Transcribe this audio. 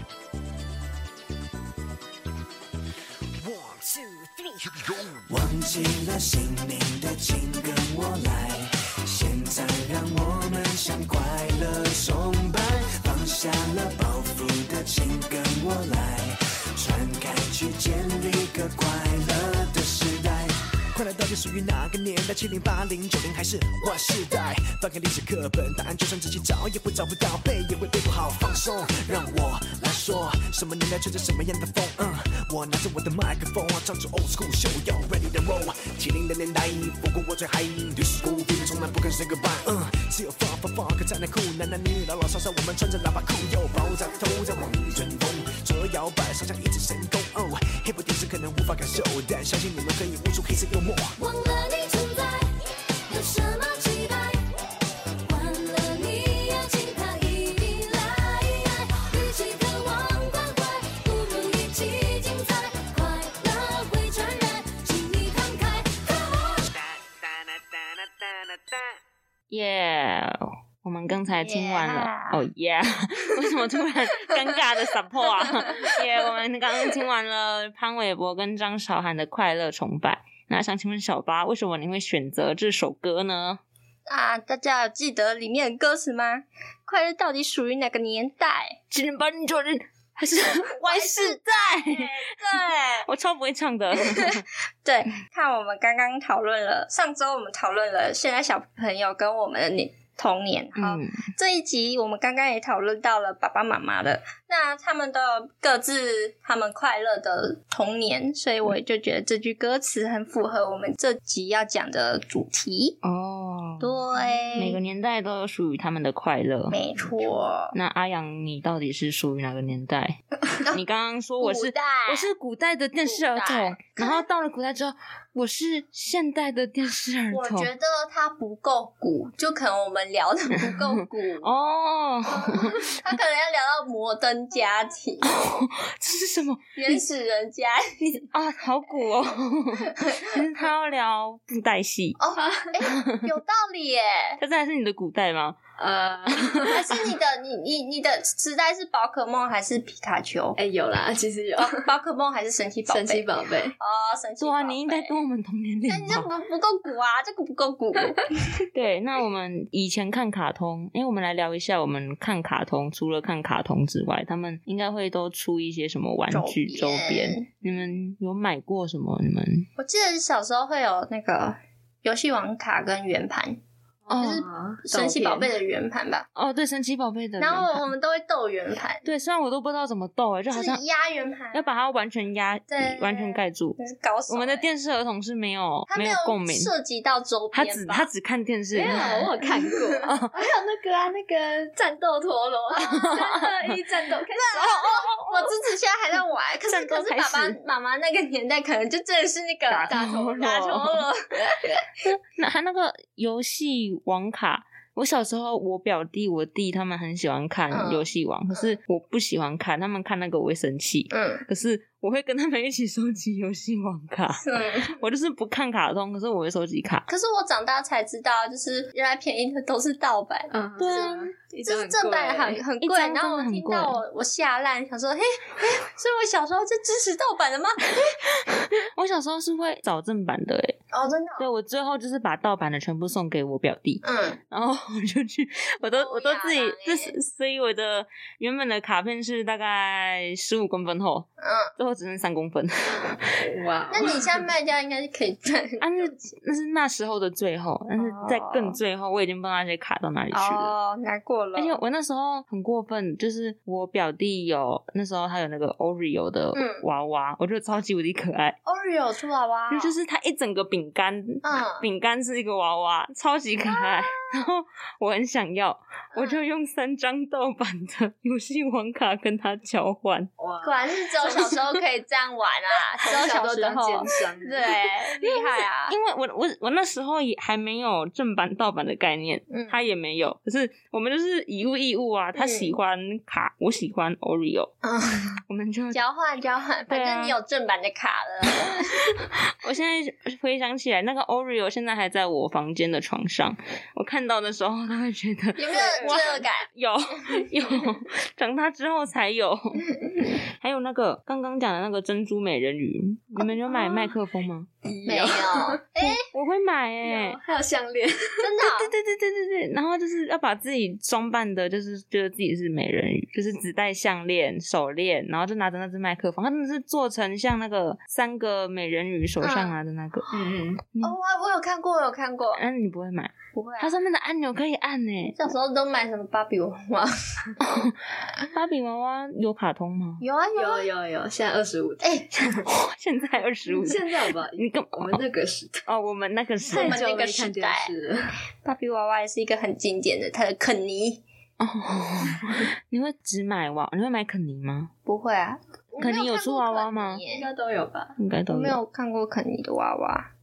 忘记了姓名的，请跟我来。现在让我们向快乐崇拜，放下了包袱的，请跟我来。传开去，建立个快乐的时代。快乐到底属于哪个年代？七零、八零、九零还是划时代？翻开历史课本，答案就算仔细找也会找不到，背也会背不好。放松，让我来说，什么年代吹着什么样的风？嗯，我拿着我的麦克风，啊唱出 old school show，要 ready to roll。七零的年代，不过我最嗨，历史古典从来不肯 say goodbye。嗯，只有 funk funk funk 才能酷，男男女女老老少少，我们穿着喇叭裤，又爆炸头在往日卷风，左摇摆，上下一直神功。哦，hip hop 电视可能无法感受，但相信你们可以悟出黑色幽默。忘了你存在，有什么期待？换了你邀请他一起来，与其渴望关怀，不如一起精彩。快乐会传染，请你慷慨。耶、我们刚才听完了， Yeah 哦耶！为什么突 然尴尬的 support 啊？耶、我们刚刚听完了潘玮柏跟张韶涵的《快乐崇拜》，那想请问小八，为什么你会选择这首歌呢？啊，大家有记 得里面的歌词吗？快乐到底属于哪个年代？今天把你叫人。还 是 Y 世代？对我超不会 唱的。对，看我们刚刚讨论了，上周我们讨论了现在小朋友跟我们的年童年，然后嗯，这一集我们刚刚也讨论到了爸爸妈妈的，那他们都有各自他们快乐的童年，所以我就觉得这句歌词很符合我们这集要讲的主题。哦，对，每个年代都有属于他们的快乐。没错，那阿阳，你到底是属于哪个年 代？你刚刚说我古是代我是古代的电视儿古代 童，然后到了古代之后，我是现代的电视儿我童，觉。得它不够古，就可能我们聊的不够古 哦， 他可能要聊到摩登家庭、这是什么原始人家庭。啊？好古 哦！可是他要聊布袋戏，哦，哎，有道理耶！可这还是你的古代吗？呃，还是你的你你你的时代是宝可梦还是皮卡丘？哎、有啦，其实有宝宝可梦还是神奇哦宝贝？神奇宝贝，哦，神奇对宝啊，贝。你应该跟我们同年那龄你这吧？不不够古啊，这个不够古。 对，那我们以前看卡通，哎，我们来聊一下，我们看卡通，除了看卡通之外，他们应该会都出一些什么玩具周周边边？你们有买过什么？你们我记得小时候会有那个游戏王卡跟圆盘，哦是啊神奇宝贝的圆盘吧，哦，对，神奇宝贝的圆然盘，后我们都会斗圆盘，对，虽然我都不知道怎么斗，哎，就好像是压圆盘要，把它完全压对，完全盖住。你是高手欸。我们的电视儿童是没有他没有共鸣，涉及到周他边吧，啊只他只看电视没。有，我有看过， 还有那个啊，那个战斗陀螺，三二一战斗开始，哦 我侄子现在还在玩，可是战斗可是开爸爸始妈妈那个年代可能就真的是那个打陀陀螺打陀螺，那他那个游戏王卡，我小时候我表弟我弟他们很喜欢看嗯游戏王，可是我不喜欢看，他们看那个我会生气。嗯可是我会跟他们一起收集游戏王卡，嗯。我就是不看卡通，可是我会收集卡。可是我长大才知道，就是原来便宜的都是盗版。嗯，对啊，一就是张很欸正版贵很很欸一贵，张然后真我的很听贵欸到我我吓烂，想说嘿嘿，所以我小时候就支持盗版的吗？我小时候是会找正版的、欸，哦，真的哦，对我最后就是把盗版的全部送给我表弟，嗯，然后我就去，我都我都自己欧亚，这郎是所以我的原本的卡片是大概十五公分厚，嗯，最后只剩三公分，哇，哦那你现在卖掉应该是可以赚啊，那那是那时候的最后，但是在更最后，我已经不知道那些卡到哪里去了。哦，难过了而且我那时候很过分，就是我表弟有那时候他有那个 Oreo 的嗯娃娃，我觉得超级无敌可爱， Oreo 出娃娃哦，就是它一整个饼干，嗯饼干是一个娃娃，超级可爱。然后我很想要，嗯我就用三张盗版的游戏王卡跟他交换。哇，果然是只有小时候可以这样玩啊， 只有小都时当候奸，商，对，厉 害啊！因为我我我那时候也还没有正版盗版的概念，嗯他也没有。可是我们就是以物易物啊，他喜欢卡，我喜欢 Oreo，嗯，我们就。交换交换，对反啊正你有正版的卡了。我现在回想起来，那个 Oreo 现在还在我房间的床上，我看到的时候都会觉得有没有哇罪恶感？有 有，长大之后才有。嗯还有那个刚刚讲的那个珍珠美人鱼，你们有买哦麦克风吗？没 有，哎，我会买诶、有还有项链，真的啊对对对对对对，然后就是要把自己装扮的，就是觉得自己是美人鱼，就是只戴项链、手链，然后就拿着那只麦克风，它真的是做成像那个三个美人鱼手上拿的那个。 嗯嗯，哦，哦我我有看过，我有看过，嗯，你不会买？不会啊。它上面的按钮可以按呢、欸小时候都买什么芭比娃娃？芭比娃娃有卡通吗？ 有啊有啊有，有有，现在二十五，哎， 现在二十五，现在好不好？你跟我们那个时代哦，我们那个时 太们久那没个看时电代视了，芭比娃娃也是一个很经典的，它的肯尼哦，你会只买娃？你会买肯尼吗？不会啊，我没肯尼有看出过娃肯娃吗尼耶 应该都有 吧？应该我都没。有看过肯尼的娃娃，